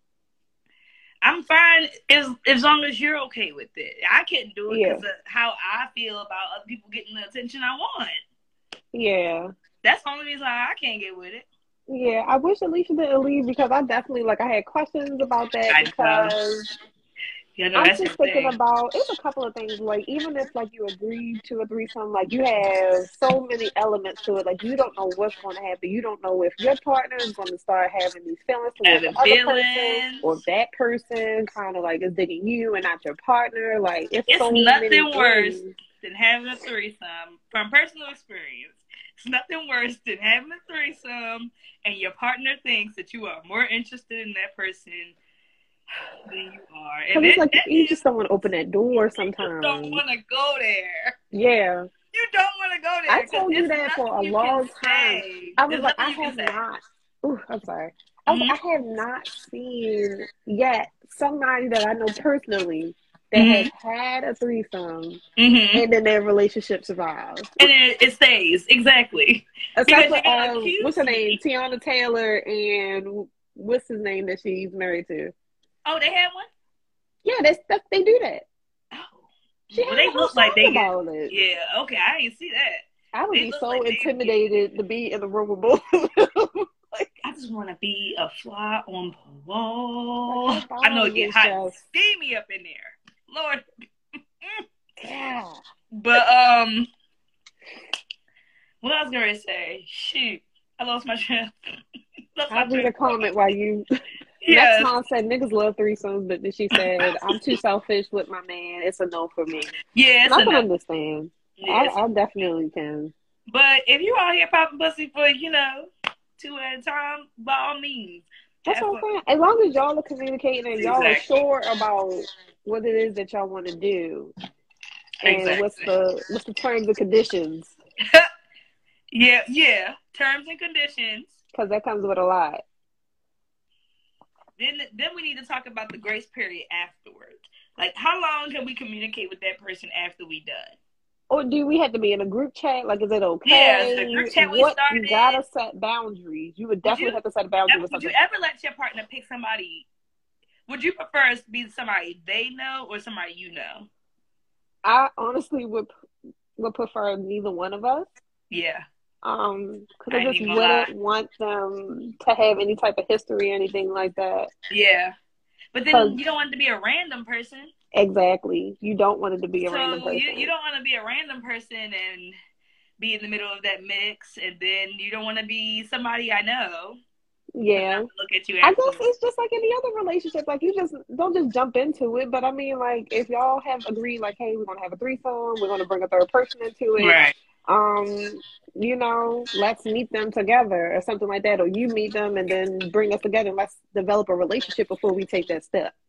I'm fine as as long as you're okay with it. I can't do it because of how I feel about other people getting the attention I want. Yeah. That's the only reason I I can't get with it. Yeah, I wish Alicia didn't leave because I definitely like I had questions about that I know. because You know, I'm that's just the thinking thing. about it's a couple of things like even if like you agree to a threesome, like you have so many elements to it, like you don't know what's going to happen. You don't know if your partner is going to start having these feelings towards Having the other person feelings. or if that person kind of like is digging you and not your partner. Like it's, It's so many nothing worse. things. than having a threesome from personal experience. It's nothing worse than having a threesome and your partner thinks that you are more interested in that person than you are. 'Cause And it's it- like that you is- just don't want to open that door you sometimes. don't want to go there. yeah. You don't want to go there. I 'cause told you there's that for nothing a you long can time. say. I was There's like, I nothing you have can say. Mm-hmm. not. Ooh, I'm sorry. I, was like, I have not seen yet somebody that I know personally that Mm-hmm. had had a threesome Mhm. and then their relationship survived. And it, it stays exactly. Except you're for gonna um, accuse what's her name, me. Tiana Taylor, and what's his name that she's married to. Oh, they had one. Yeah, that's that, they do that. Oh, She Well, had they a whole look like song they get- about it. yeah. Okay, I didn't see that. I would they be look so like they- intimidated to be in the room with both of them. I just want to be a fly on the wall. Like, I know it get hot, and yourself. steamy up in there, Lord. yeah. But um, what I was gonna say, shoot, I lost my train. lost my I'll read train a of thought. comment while you. Next Yes, mom said niggas love threesomes, but then she said I'm too selfish with my man. It's a no for me. yes, And I can enough. understand. yes. I, I definitely can. But if you out here popping pussy for you know two at a time, by all means, That's Have what I'm fun. saying. As long as y'all are communicating and y'all Exactly. are sure about what it is that y'all want to do, and what's Exactly. the what's the terms and conditions, yeah, yeah. Terms and conditions. because that comes with a lot. Then, then we need to talk about the grace period afterwards. Like, how long can we communicate with that person after we done? Or do we have to be in a group chat? Like, is it okay? Yes, the group chat we what, started- You gotta set boundaries. You would definitely you- have to set a boundary Ever- with would something. you ever let your partner pick somebody? Would you prefer it to be somebody they know or somebody you know? I honestly would would prefer neither one of us. Yeah, Um, because I I ain't just even gonna wouldn't want them to have any type of history or anything like that. yeah. But Cause- then you don't want it to be a random person. Exactly. You don't want it to be a random So person. you, you don't want to be a random person and be in the middle of that mix, and then you don't want to be somebody I know. yeah. Look at you. I guess afterwards. it's just like any other relationship. Like you just don't just jump into it. But I mean, like if y'all have agreed, like, hey, we're gonna have a threesome. We're gonna bring a third person into it. right. Um, you know, let's meet them together or something like that, or you meet them and then bring us together. and Let's develop a relationship before we take that step.